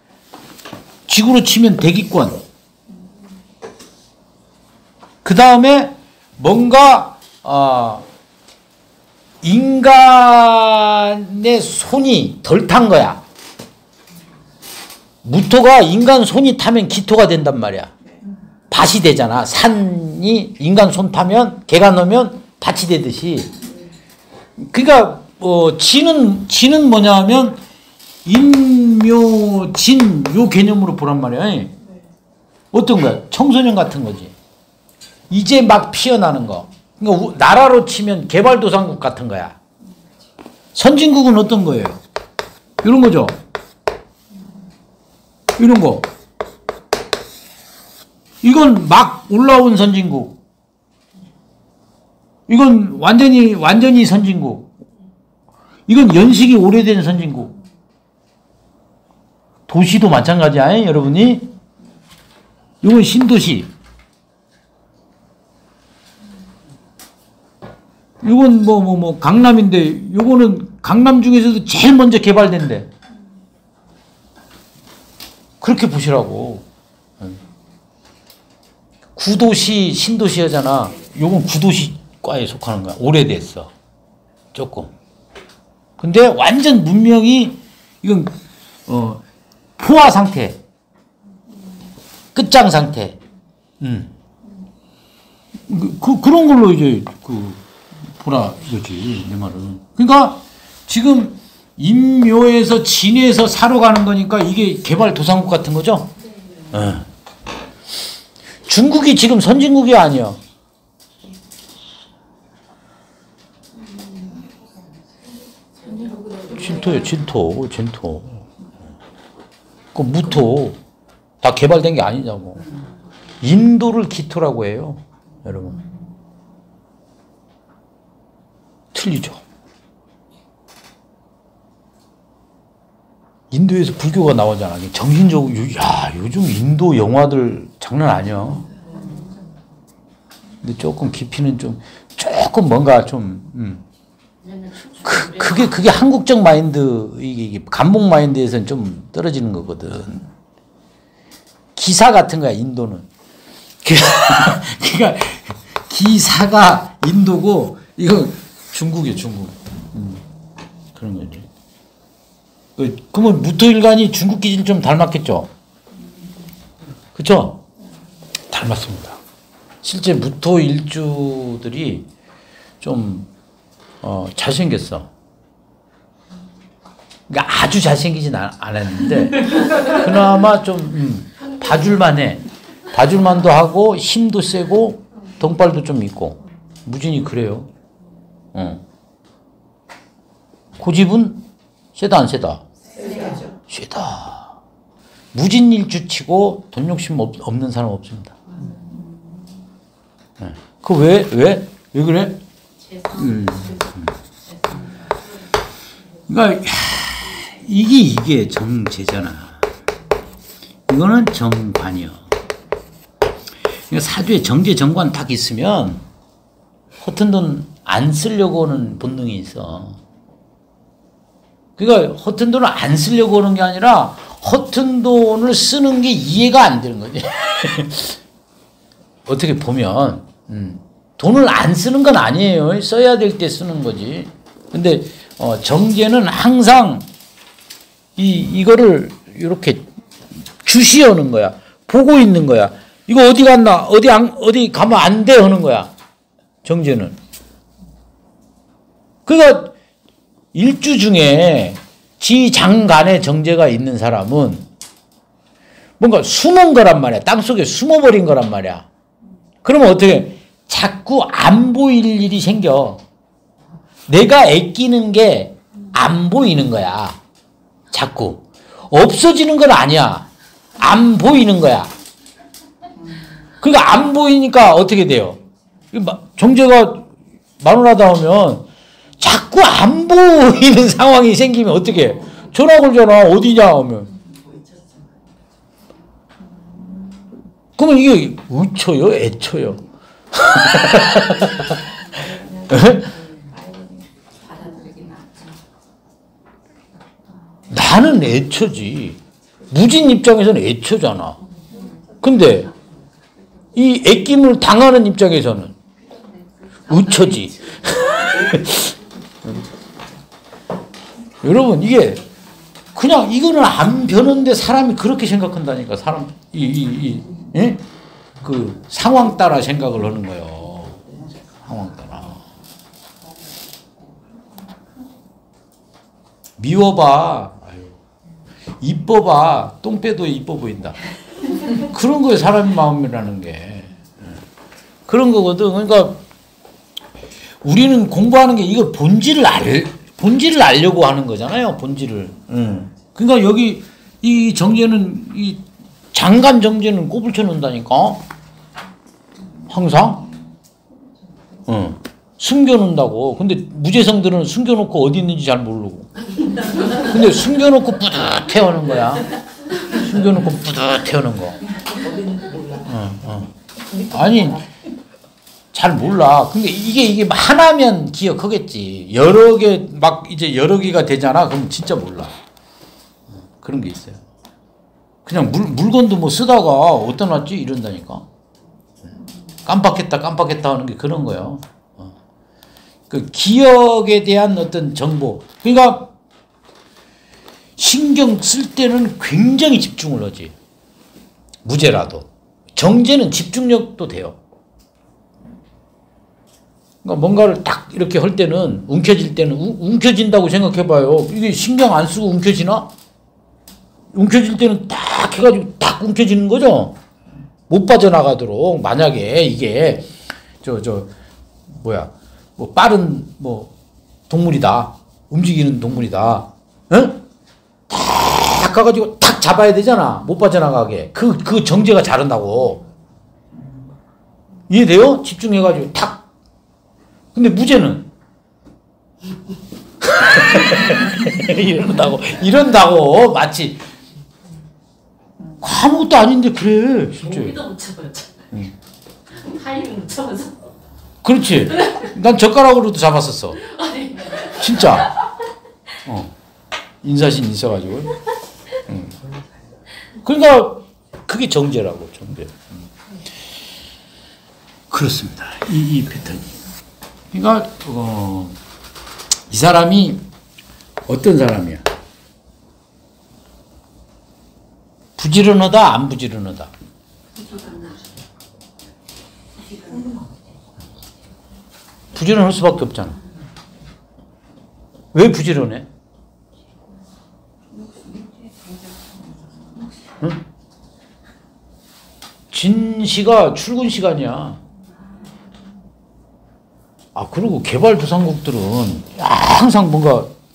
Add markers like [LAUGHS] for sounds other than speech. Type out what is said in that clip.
지구로 치면 대기권 그 다음에 뭔가 어, 인간의 손이 덜 탄 거야. 무토가 인간 손이 타면 기토가 된단 말이야. 밭이 되잖아. 산이 인간 손 타면 개가 넣으면 밭이 되듯이. 그러니까 어 진은 진은 뭐냐면 인묘진 요 개념으로 보란 말이야. 어떤 거야? 청소년 같은 거지. 이제 막 피어나는 거. 그러니까 우- 나라로 치면 개발도상국 같은 거야. 선진국은 어떤 거예요? 이런 거죠. 이런 거. 이건 막 올라온 선진국. 이건 완전히 완전히 선진국. 이건 연식이 오래된 선진국. 도시도 마찬가지야, 여러분이. 이건 신도시. 이건 뭐 뭐 뭐 강남인데 요거는 강남 중에서도 제일 먼저 개발된대. 그렇게 보시라고. 구도시 신도시 하잖아. 요건 구도시과에 속하는 거야. 오래됐어. 조금. 근데 완전 문명이 이건 어 포화 상태. 끝장 상태. 음. 그, 그 그런 걸로 이제 그 보라 이거지 내 말은. 그러니까 지금 인묘에서 진에서 사러 가는 거니까 이게 개발 도상국 같은 거죠. 예. 중국이 지금 선진국이 아니야. 진토예요, 진토, 진토. 그 무토 다 개발된 게 아니냐고. 인도를 기토라고 해요, 여러분. 틀리죠. 인도에서 불교가 나오잖아. 정신적으로, 야, 요즘 인도 영화들 장난 아니야. 근데 조금 깊이는 좀, 조금 뭔가 좀, 음. 그, 그게, 그게 한국적 마인드, 이게, 감목 마인드에서는 좀 떨어지는 거거든. 기사 같은 거야, 인도는. [LAUGHS] 그러니까, 기사가 인도고, 이거 중국이에요, 중국. 음, 그런 거지. 그, 그러면 무토일간이 중국 기질 좀 닮았겠죠? 그쵸? 닮았습니다. 실제 무토 일주들이 좀 어, 잘생겼어. 그러니까 아주 잘생기진 않, 않았는데 그나마 좀 음, 봐줄만해. 봐줄만도 하고 힘도 세고 덩발도 좀 있고 무진이 그래요. 어. 고집은 세다 안 세다? 세다. 무진일주 치고 돈 욕심 없, 없는 사람 없습니다. 네. 그 왜, 왜? 왜 그래? 음. 그러니까 이게 이게 정제잖아. 이거는 정관이요. 그러니까 사주에 정제 정관 딱 있으면 허튼 돈 안 쓰려고 하는 본능이 있어. 그러니까 허튼 돈을 안 쓰려고 하는 게 아니라 허튼 돈을 쓰는 게 이해가 안 되는 거지. [LAUGHS] 어떻게 보면 음, 돈을 안 쓰는 건 아니에요. 써야 될 때 쓰는 거지. 근데 어, 정제는 항상 이 이거를 이렇게 주시하는 거야. 보고 있는 거야. 이거 어디 갔나? 어디 안, 어디 가면 안 돼 하는 거야. 정제는. 그러니까 일주 중에 지 장간에 정제가 있는 사람은 뭔가 숨은 거란 말이야. 땅 속에 숨어버린 거란 말이야. 그러면 어떻게 자꾸 안 보일 일이 생겨. 내가 애끼는 게 안 보이는 거야. 자꾸. 없어지는 건 아니야. 안 보이는 거야. 그러니까 안 보이니까 어떻게 돼요? 정제가 마누라다 오면 자꾸 안 보이는 [LAUGHS] 상황이 생기면 어떻게 전화 걸잖아. 어디냐 하면. 그러면 이게 우쳐요? 애쳐요? [LAUGHS] 나는 애처지. 무진 입장에서는 애처잖아. 근데 이 애김을 당하는 입장에서는 우처지. [LAUGHS] 여러분 이게 그냥 이거는 안 변하는데 사람이 그렇게 생각한다니까 사람 이 이 이 그 상황 따라 생각을 하는 거예요. 상황 따라. 미워봐. 아유. 이뻐봐. 똥배도 이뻐 보인다. 그런 거에 사람의 마음이라는 게. 그런 거거든. 그러니까 우리는 공부하는 게 이걸 본질을 알, 본질을 알려고 하는 거잖아요. 본질을. 응. 그러니까 여기 이 정제는 이 장간 정제는 꼽을 쳐놓는다니까. 항상. 응. 숨겨놓는다고. 근데 무재성들은 숨겨놓고 어디 있는지 잘 모르고. 근데 숨겨놓고 뿌듯해 오는 거야. 숨겨놓고 뿌듯해 오는 거. 응, 응. 아니, 잘 몰라. 근데 이게 이게 하나면 기억하겠지. 여러 개 막 이제 여러 개가 되잖아. 그럼 진짜 몰라. 그런 게 있어요. 그냥 물, 물건도 뭐 쓰다가 어디다 놨지 이런다니까. 깜빡했다 깜빡했다 하는 게 그런 거예요. 어. 그 기억에 대한 어떤 정보. 그러니까 신경 쓸 때는 굉장히 집중을 하지. 무죄라도. 정제는 집중력도 돼요. 그러니까 뭔가를 딱 이렇게 할 때는 움켜질 때는 우, 움켜진다고 생각해봐요. 이게 신경 안 쓰고 움켜지나? 움켜질 때는 딱 해가지고 딱 움켜지는 거죠. 못 빠져나가도록 만약에 이게 저저 뭐야 뭐 빠른 뭐 동물이다 움직이는 동물이다, 응? 딱 가가지고 딱 잡아야 되잖아. 못 빠져나가게 그그 그 정제가 자른다고 이해돼요? 집중해가지고 탁 근데 무죄는 [LAUGHS] 이런다고 이런다고 마치 아무것도 아닌데 그래 실제. 고기도 못 잡았죠. 타이밍 못 잡아서. 그렇지. 난 젓가락으로도 잡았었어. 진짜. 어. 인사신 있어가지고. 응. 그러니까 그게 정제라고 정제. 그렇습니다. 이, 이 패턴이. 그러니까 어, 이 사람이 어떤 사람이야? 부지런하다 안 부지런하다? 부지런할 수밖에 없잖아. 왜 부지런해? 응? 진시가 출근 시간이야. 아, 그리고 개발도상국들은 항상 뭔가